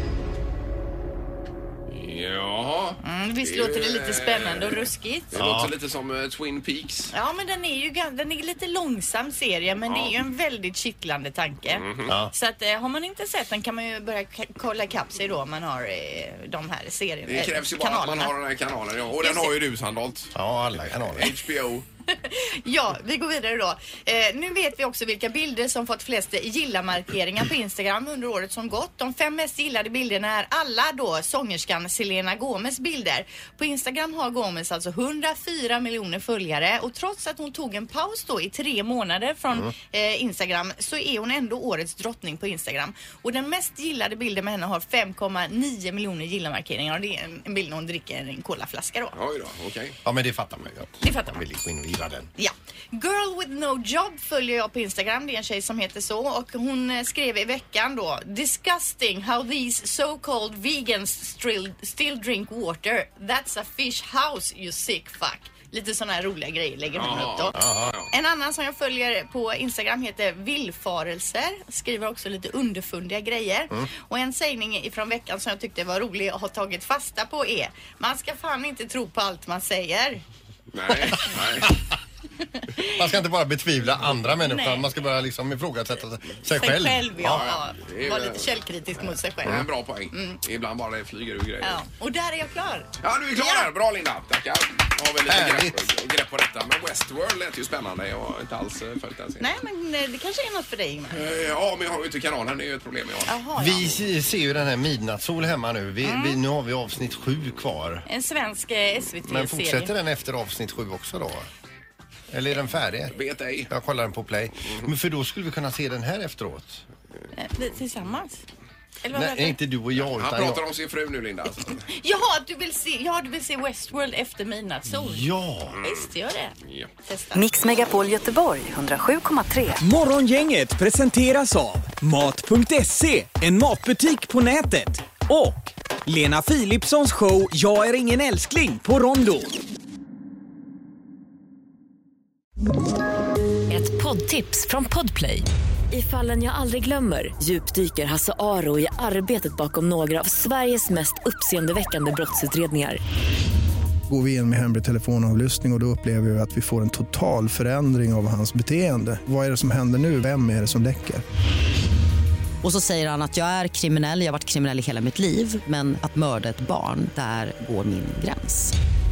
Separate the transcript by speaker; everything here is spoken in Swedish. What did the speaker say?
Speaker 1: Ja.
Speaker 2: Mm, visst låter det lite spännande och ruskigt?
Speaker 1: Det låter lite som eh, Twin Peaks.
Speaker 2: Ja, men den är ju gan- den är lite långsam serie, men
Speaker 1: Ja.
Speaker 2: det är ju en väldigt kittlande tanke.
Speaker 1: Mhm. Ja.
Speaker 2: Så att, eh, har man inte sett den kan man ju börja k- kolla ikapp sig då om man har eh, de här serierna.
Speaker 1: Det krävs ju bara att man har den här kanalen. Ja. Och den har ju du Sandholt.
Speaker 3: Ja, alla kanaler.
Speaker 1: HBO.
Speaker 2: Ja, vi går vidare då. Eh, nu vet vi också vilka bilder som fått flest gilla-markeringar på Instagram under året som gått. De fem mest gillade bilderna är alla då sångerskan Selena Gomez bilder. På Instagram har Gomez alltså 104 miljoner följare och trots att hon tog en paus då i tre månader från
Speaker 4: Mm.
Speaker 2: eh, Instagram så är hon ändå årets drottning på Instagram. Och den mest gillade bilden med henne har 5,9 miljoner gilla-markeringar och det är en- en bild när hon dricker en colaflaska då.
Speaker 1: Oj då, okej.
Speaker 3: Ja, men det fattar man ju.
Speaker 2: Det fattar man.
Speaker 3: vill ju gå in och gilla den.
Speaker 2: Ja. Girl with no job följer jag på Instagram. Det är en tjej som heter så och hon eh, skrev i veckan då Disgusting how these so called vegans still, still drink water. That's a fish house you sick fuck. Lite sådana här roliga grejer lägger hon upp då. En annan som jag följer på Instagram heter Villfarelser. Skriver också lite underfundiga grejer.
Speaker 4: Mm.
Speaker 2: Och en sägning ifrån veckan som jag tyckte var rolig och har tagit fasta på är Man ska fan inte tro på allt man säger.
Speaker 1: Nej, nej.
Speaker 3: Man ska inte bara betvivla andra människor,
Speaker 2: Nej.
Speaker 3: utan man ska börja liksom ifrågasätta sig sig själv.
Speaker 2: Sig själv ja.
Speaker 1: Det
Speaker 2: ja.
Speaker 1: är
Speaker 2: Var
Speaker 1: väl-
Speaker 2: lite källkritisk mot sig
Speaker 1: Det är en
Speaker 2: själv.
Speaker 1: bra poäng.
Speaker 2: Mm.
Speaker 1: Ibland bara det flyger ur grejer.
Speaker 2: Ja. Och där är jag klar.
Speaker 1: Ja, du är klar där. Bra Linda. Tackar. Har väl lite grepp, grepp på detta. Men Westworld lät ju spännande. Jag har inte alls eh, följt den serien.
Speaker 2: Nej, men eh, det kanske är något för dig Ingmar.
Speaker 1: Eh, Ja, men jag har ju inte kanalen. Det är ju ett problem jag har.
Speaker 2: Jaha, ja.
Speaker 3: Vi se- ser ju den här midnattssol hemma nu. Vi, vi, nu har vi avsnitt sju kvar.
Speaker 2: En svensk eh, SVT-serie.
Speaker 3: Men fortsätter den efter avsnitt sju också då? Eller är den färdig?
Speaker 1: Vet ej.
Speaker 3: Jag kollar den på play. Men för då skulle vi kunna se den här efteråt.
Speaker 2: Eh, Vi tillsammans? Eller vad menar
Speaker 3: Nej,
Speaker 2: du?
Speaker 3: inte du och jag
Speaker 1: Han
Speaker 3: utan
Speaker 1: pratar
Speaker 3: jag.
Speaker 1: om sin fru nu, Linda. alltså.
Speaker 2: Jaha, du vill se, ja, du vill se Westworld efter midnattssol?
Speaker 3: Ja!
Speaker 2: Visst gör det. Testa.
Speaker 5: Mix Megapol Göteborg 107,3.
Speaker 6: Morgongänget presenteras av Mat.se, en matbutik på nätet. Och Lena Philipssons show Jag är ingen älskling på Rondo.
Speaker 7: Ett poddtips från Podplay. I fallen jag aldrig glömmer djupdyker Hasse Aro i arbetet bakom några av Sveriges mest uppseendeväckande brottsutredningar.
Speaker 8: Går vi in med hemlig telefonavlyssning och, och då upplever vi att vi får en total förändring av hans beteende. Vad är det som händer nu? Vem är det som läcker?
Speaker 9: Och så säger han att jag är kriminell, jag har varit kriminell i hela mitt liv men att mörda ett barn, där går min gräns.